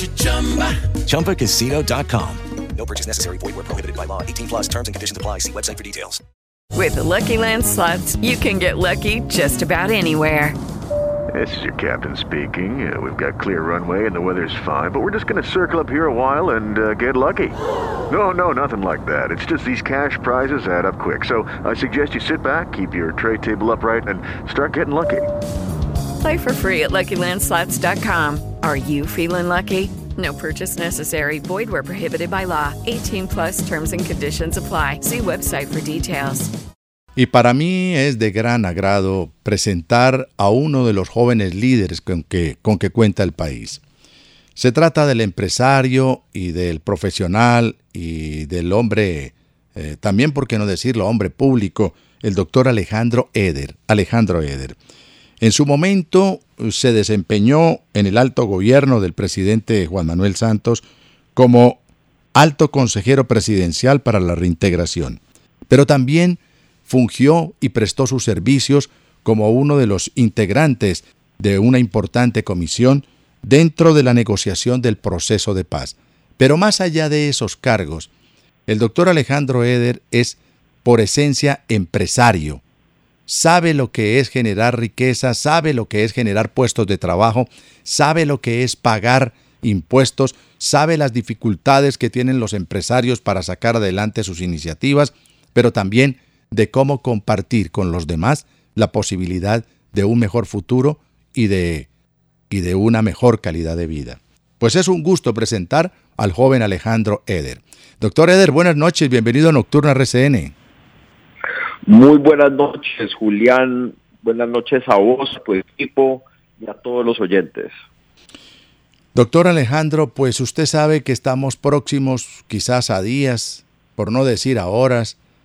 chumba ChumbaCasino.com. No purchase necessary. Void where prohibited by law. 18 plus terms and conditions apply. See website for details. With the Lucky Land slots, you can get lucky just about anywhere. This is your captain speaking. Uh, we've got clear runway and the weather's fine, but we're just going to circle up here a while and uh, get lucky. No, no, nothing like that. It's just these cash prizes add up quick. So I suggest you sit back, keep your tray table upright, and start getting lucky. Play for free at LuckyLandSlots.com. Are you feeling lucky? No purchase necessary. Void where prohibited by law. 18 plus terms and conditions apply. See website for details. Y para mí es de gran agrado presentar a uno de los jóvenes líderes con que, cuenta el país. Se trata del empresario y del profesional y del hombre, eh, también por qué no decirlo, hombre público, el doctor Alejandro Eder. Alejandro Eder. En su momento se desempeñó en el alto gobierno del presidente Juan Manuel Santos como alto consejero presidencial para la reintegración, pero también fungió y prestó sus servicios como uno de los integrantes de una importante comisión dentro de la negociación del proceso de paz. Pero más allá de esos cargos, el doctor Alejandro Eder es por esencia empresario, sabe lo que es generar riqueza, sabe lo que es generar puestos de trabajo, sabe lo que es pagar impuestos, sabe las dificultades que tienen los empresarios para sacar adelante sus iniciativas, pero también de cómo compartir con los demás la posibilidad de un mejor futuro y de, y de una mejor calidad de vida. Pues es un gusto presentar al joven Alejandro Eder. Doctor Eder, buenas noches, bienvenido a Nocturna RCN. Muy buenas noches, Julián. Buenas noches a vos, a tu equipo y a todos los oyentes. Doctor Alejandro, pues usted sabe que estamos próximos quizás a días, por no decir a horas,